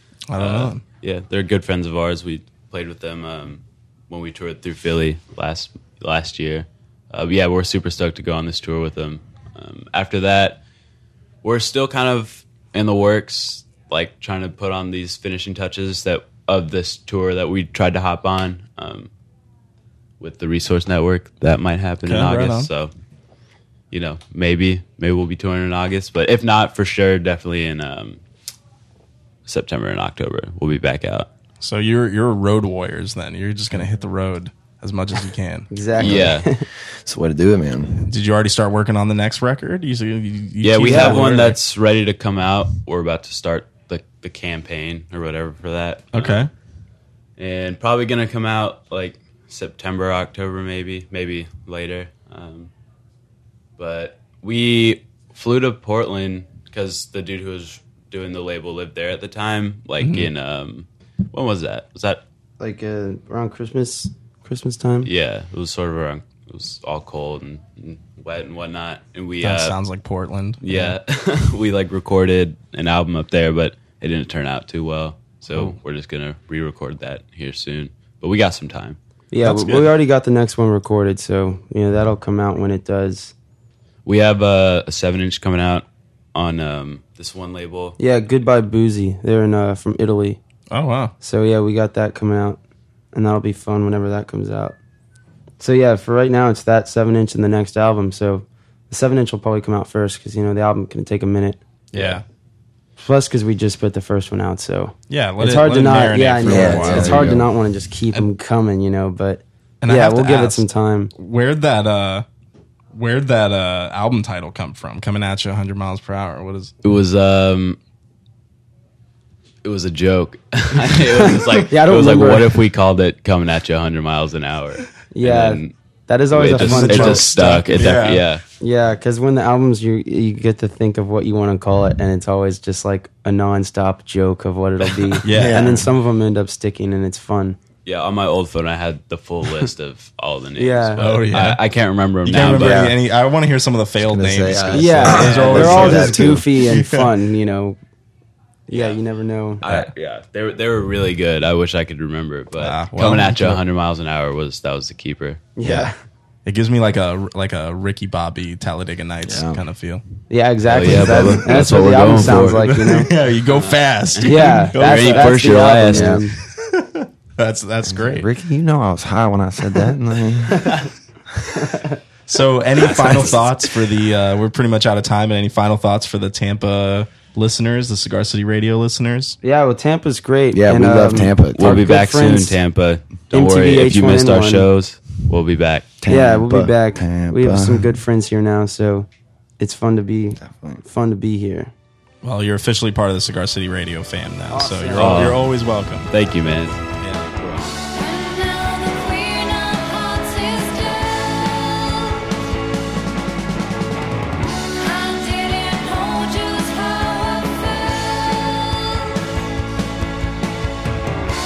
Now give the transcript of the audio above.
I don't know. Yeah, they're good friends of ours. We played with them um, when we toured through Philly last last year. Uh, but yeah, we're super stoked to go on this tour with them. Um, after that, we're still kind of in the works, like trying to put on these finishing touches that of this tour that we tried to hop on um, with the Resource Network. That might happen in Okay, right August. on. So, you know, maybe maybe we'll be touring in August, but if not, for sure, definitely in um, September and October. We'll be back out. So you're you're road warriors then. You're just gonna hit the road as much as you can. Exactly. Yeah. It's the way to do it, man. Did you already start working on the next record? You, you, you yeah, we keep have that one word? that's ready to come out. We're about to start the, the campaign or whatever for that. okay. and probably gonna come out like September, October, maybe, maybe later. Um, but we flew to Portland because the dude who was doing the label lived there at the time. Like Mm-hmm. in um, when was that? Was that Like uh, around Christmas, Christmas time. yeah? It was sort of around. It was all cold and, and wet and whatnot. And we That uh, sounds like Portland. yeah, we like recorded an album up there, but it didn't turn out too well. So Hmm. we're just gonna re-record that here soon. But we got some time. Yeah, That's we, good. we already got the next one recorded, so you know that'll come out when it does. We have uh, a seven inch coming out on um, this one label. Yeah, goodbye boozy. They're in uh, from Italy, Oh wow. so yeah, we got that coming out, and that'll be fun whenever that comes out. So yeah, for right now, it's that seven inch and the next album. So the seven inch will probably come out first because you know the album can take a minute. Yeah. Plus, because we just put the first one out, so Yeah. let it's it- hard let to it not. marinate Yeah, I for know. a Yeah, while. It's, it's There hard you to go. not want to just keep them coming, you know. But And I yeah, have to we'll give it ask- some time. Where'd that uh where'd that uh album title come from? Coming at you 100 miles per hour. What is It was um, it was a joke. it was like Yeah, I don't it was remember. like what if we called it coming at you 100 miles an hour? Yeah, And that is then always it a just, fun it joke. just stuck. It Yeah. yeah. yeah, Yeah, because when the albums, you you get to think of what you want to call it, and it's always just like a nonstop joke of what it'll be. Yeah. and then some of them end up sticking, and it's fun. yeah. On my old phone, I had the full list of all the names. Yeah. but Oh, yeah. I, I can't remember them You now. can't remember but any, any I want to hear some of the failed gonna names. say, uh, guys. Yeah, Yeah, they're let's all hear that just too. goofy and fun, you know. Yeah, you never know. I, yeah, they were they were really good. I wish I could remember, but Ah, well. coming at you 100 miles an hour was that was the keeper. yeah, It gives me like a like a Ricky Bobby Talladega Nights Yeah. kind of feel. yeah, exactly. yeah, that's, Bubba. that's what, the we're album going sounds for. like, you know. yeah, you go fast. Yeah, Go that's, Ricky, that's first the your album, last. man. That's that's great. Ricky, you know I was high when I said that. and I- So, any final thoughts for the? Uh, we're pretty much out of time. And any final thoughts for the Tampa listeners, the Cigar City Radio listeners? Yeah, well, Tampa's great. yeah, and, we love um, Tampa. We'll Our be good back friends- soon, Tampa. Don't MTV worry if you missed our H1N1. shows. We'll be back. yeah, we'll be back. We have Tampa. some good friends here now, so it's fun to be fun to be here. Well, you're officially part of the Cigar City Radio fam now, so you're Awesome. al- you're always welcome. Thank you, And man. now that we're not consistent, I didn't know just how I felt